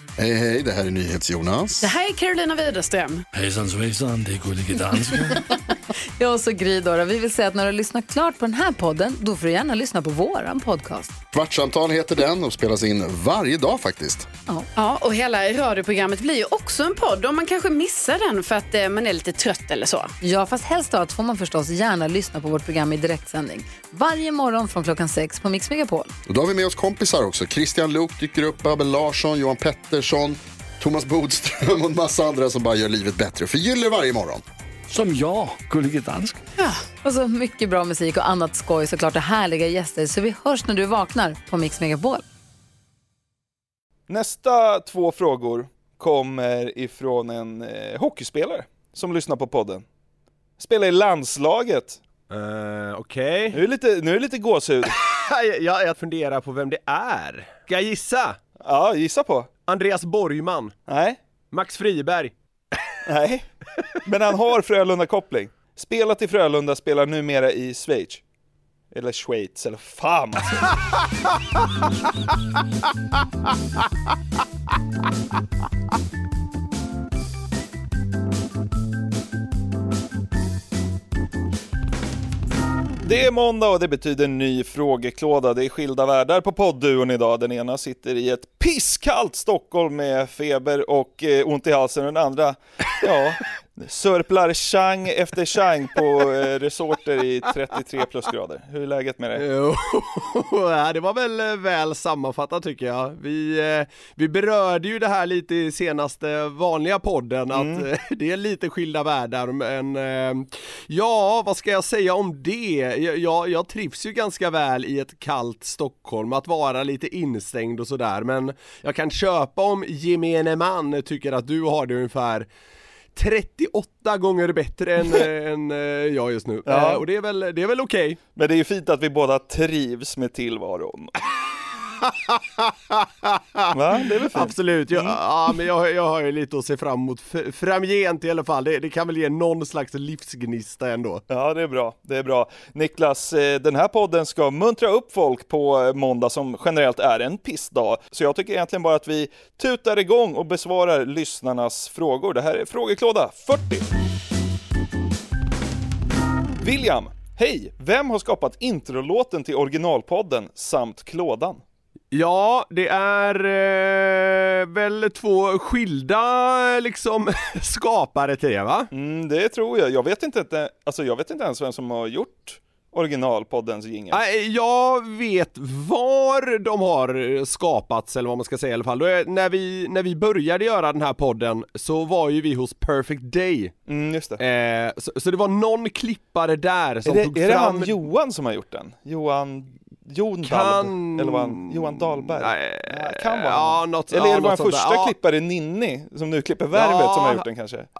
Hej, hej, det här är NyhetsJonas. Det här är Carolina Widerström. Hejsan svejsan, det är Gullige Dansken. Jag och så Gry då, Vi vill säga att när du har lyssnat klart på den här podden, då får du gärna lyssna på våran podcast. Kvartsamtal heter den och spelas in varje dag faktiskt. Ja. Ja, och hela radioprogrammet blir ju också en podd om man kanske missar den för att eh, man är lite trött eller så. Ja, fast helst av allt får man förstås gärna lyssna på vårt program i direktsändning. Varje morgon från klockan sex på Mix Megapol. Och då har vi med oss kompisar också. Christian Luuk dyker upp, Abel Larsson, Johan Pettersson, Thomas Bodström och en massa andra som bara gör livet bättre och förgyller varje morgon. Som jag, Gullige Dansken. Och så mycket bra musik och annat skoj såklart och härliga gäster. Så vi hörs när du vaknar på Mix Megapol. Nästa två frågor kommer ifrån en eh, hockeyspelare som lyssnar på podden. Spelar i landslaget. Uh, Okej. Nu är det lite, nu är lite gåshud. jag, jag funderar på vem det är. Ska jag gissa? Ja, gissa på. Andreas Borgman. Nej, Max Friberg. nej. Men han har Frölunda-koppling. Spelat i Frölunda, spelar numera i Schweiz. Eller Schweiz, eller fan alltså. Det är måndag och det betyder ny frågeklåda. Det är skilda världar på poddduon idag. Den ena sitter i ett pisskallt Stockholm med feber och eh, ont i halsen och den andra, ja, sörplar chang efter chang på eh, resorter i 33 plusgrader. Hur är läget med dig? Det var väl eh, väl sammanfattat tycker jag. Vi, eh, vi berörde ju det här lite i senaste vanliga podden, att eh, det är lite skilda världar, men ja, vad ska jag säga om det? Jag, jag trivs ju ganska väl i ett kallt Stockholm, att vara lite instängd och sådär, men jag kan köpa om gemene man tycker att du har det ungefär 38 gånger bättre än, eh, än eh, jag just nu. Ja. Eh, och det är väl, det är väl okej. Men det är ju fint att vi båda trivs med tillvaron. Va? Det är väl fint? Absolut, jag, ja, men jag, jag har ju lite att se fram emot framgent i alla fall. Det, det kan väl ge någon slags livsgnista ändå. Ja, det är bra. Det är bra. Niklas, eh, den här podden ska muntra upp folk på eh, måndag som generellt är en pissdag. Så jag tycker egentligen bara att vi tutar igång och besvarar lyssnarnas frågor. Det här är frågeklåda 40. William, hej! Vem har skapat introlåten till originalpodden samt klådan? Ja, det är eh, väl två skilda liksom skapare till det va? Mm, det tror jag. Jag vet inte, inte- alltså jag vet inte ens vem som har gjort originalpoddens jingel. Jag vet var de har skapats, eller vad man ska säga i alla fall. Är, när, vi, när vi började göra den här podden så var ju vi hos Perfect Day. Mm, just det. Eh, så, så det var någon klippare där Är som det, tog är det fram... han Johan som har gjort den? Johan... Jon Kan- Dalb, eller han, Johan Dahlberg? Nej, Ja, kan vara ja, något- Eller ja, är det vår där. första Ja. klippare Ninni, som nu klipper Värvet, Ja. som har gjort den kanske?